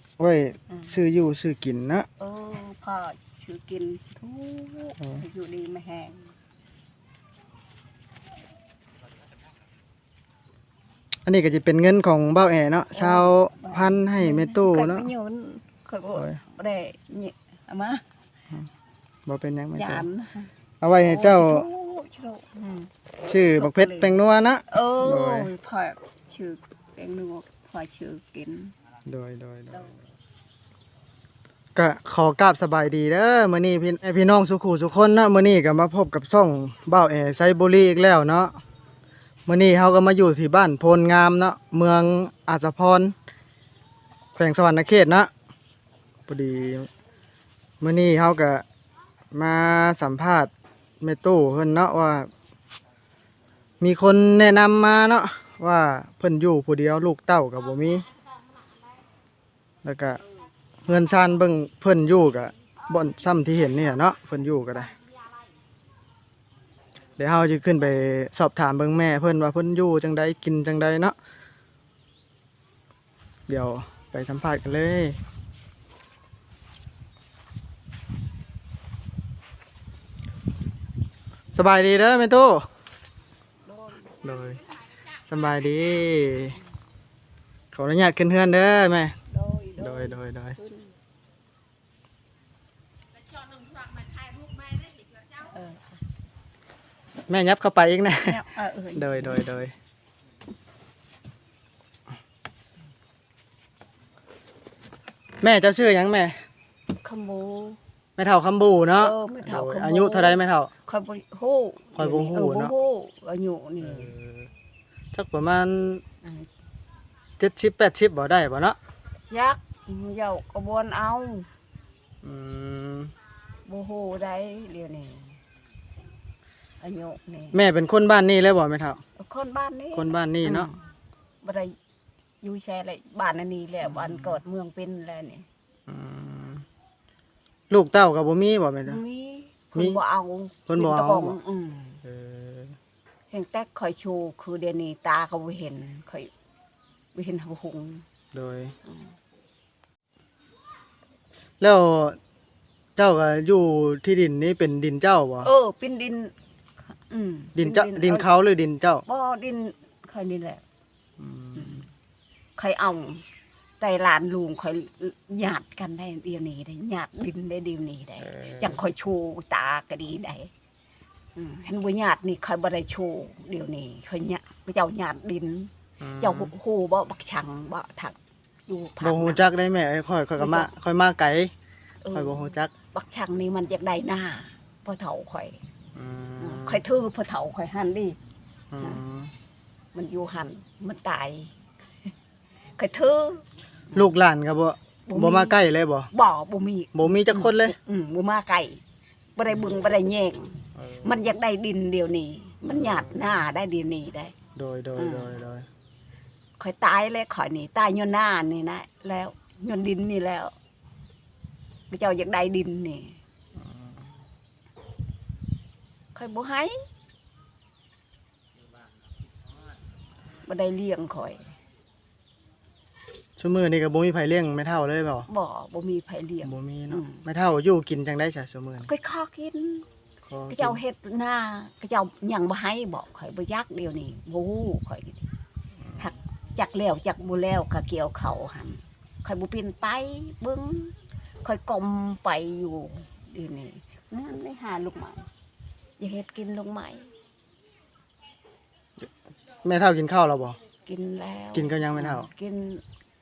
ไว้ซื้ออยู่ซื้อกินนะเออพ่อชื่อกินจะทุกเอออยู่ดีไม่แห้งอันนี้ก็จะเป็นเงินของเบ้าแอเนาะชาวพันให้แม่ตู้เนาะเคยไปยืนเคยบอกโอ้ยบ่ได้เนี่ยเอามาบ่เป็นหยังแม่จาตู้นเอาไว้ให้เจ้า โอ้ยจะทุกอืมชื่อบักเพชรแปงนัวนะเออโดยพ่อชื่อเป็นนัวพ่อชื่อกิน โดยโดยโดยก็ขอกราบสบายดีเด้อมื้อนี้พี่พี่น้องสุขุสุคนเนาะมื้อนี้ก็มาพบกับซ่องเบ้าแอไซบุรีอีกแล้วเนาะมื้อนี้เฮาก็มาอยู่ที่บ้านโพนงามเนาะเมืองอาสาพรแขวงสวรรณเขตเนาะพอดีมื้อนี้เฮาก็มาสัมภาษณ์แม่ตู้เพิ่นเนาะว่า มีคนแนะนำมาเนาะว่าเพิ่นอยู่ผู้เดียวลูกเต้าก็บ่มีแล้วก็เงินชานเบิ่งเพิ่นอยู่ก็บ่อนซ้ำที่เห็นเนี่ยเนาะเพิ่นอยู่ก็ได้ เดี๋ยวเฮาจะขึ้นไปสอบถามเบิ่งแม่ เพิ่นว่าเพิ่นอยู่จังใดกินจังใดเนาะเดี๋ยวไปสัมภาษณ์กันเลยสบายดีเด้อแม่ตู้ โดยสบายดี ขออนุญาตขึ้นเฮือนเด้อแม่ โดยโดยโดยโดยขึ้นเออแม่ยับเข้าไปอีกนะ เนี่ยเออเออโดยโดยโดยแม่เจ้าชื่อหยังแม่ ขโมย แม่เฒ่าคำบูเนาะเออแม่เฒ่าโดยคำบู อายุเท่าไรแม่เฒ่า คอยบ่ฮู้ข้อยบ่ฮู้เออเนาะบ่ฮู้ อายุนี่สักประมาณอ่าเจ็ดชิปแปดชิปบ่ได้บ่เนาะยักษ์เจ้าก็บ่นเอาอืมบ่ฮู้ได้เดี๋ยวนี้อายุนี่แม่เป็นคนบ้านนี้เลยบ่แม่เฒ่าคนบ้านนี้คนบ้านนี้เนาะอืมบ่ได้อยู่แช่เลยบ้านอันนี้แหละบ้านเกิดเมืองเป็นแล้วนี่อืมลูกเต้ากับบ่มีบ่แม่เฒ่ามีมีเพิ่นบ่เอาเพิ่นบ่เอา ตะกงอืม เออ เห็นแต่คอยชู คือเดี๋ยวนี้ตาก็บ่เห็นคอยบ่เห็นหัวหงโดย แล้วเจ้าก็อยู่ที่ดินนี้เป็นดินเจ้าบ่เออเป็นดิน อืมดินเจ้าป็ดินออเขาหรือดินเจ้าบ่ดินคอยนี่แหละอืมคอยเอาแต่หลานลุงคอยญาติกันได้เดี๋ยวนี้ได้ญาติดินได้เดี๋ยวนี้ได้เออจังคอยชูตาก็ดีได้อืม เห็นบ่ญาตินี่คอยบ่ได้ชูเดี๋ยวนี้คอยญาติเจ้าญาติดิน เจ้าฮู้บ่บักชังบ่ทักอยู่ภาบ่คฮู้นั้นจักได้แม่เอ้ยค่อยค่อยก็มารู้จักค่อยมาไกลเออค่อยบ่ฮู้จัก บักชังนี่มันอยากได้หน้าพ่อเฒ่าข่อยอืมข่อยถือพ่อเฒ่าข่อยหันดิอืมมันอยู่หันมันตายข่อยถือลูกหลานก็บ่บ่บ่มีมาใกล้เลยบ่บ่บ่มีบ่มีจักคนเลย อืมบ่มาไกล บ่ได้เบึงบ่ได้แย่งเออมันอยากได้ดินเดียวนี้ มันหยาดหน้าได้เดียวนี้ได้ โดยโดยอืมโดยโดยข่อยตายเลยข่อยนี่ตายย้อนหน้านี่นะแล้วย้อนดินนี่แล้วพระเจ้าอยากได้ดินนี่ข่อยบ่ให้บ่ได้เลี้ยงข่อย ชั่วมื้อนี้ก็บ่มีไผเลี้ยงแม่เฒ่าเลยบ่บ่บ่มีไผเลี้ยงบ่มีอืเนาะมแม่เฒ่าอยู่กินจังได๋ซะชั่วมื้อนี้ข่อยขอกินขอพระเจ้าเฮ็ดหน้าพระเจ้ายังบ่ให้บอกข่อยบ่ยักเดียวนี้บ่ฮู้ข่อยนี่หักจักแล้วจักบ่แล้วก็เกี่ยวเขาหั่นข่อยบ่เป็นไปเบิ่งข่อยกลมไปอยู่เดี๋ยวนี้นั่นได้หาลูกไม้อย่าเฮ็ดกินลูกไม้แม่เฒ่ากินข้าวแล้วบ่กินแล้ว กินกับหยังแม่เฒ่ากินกับ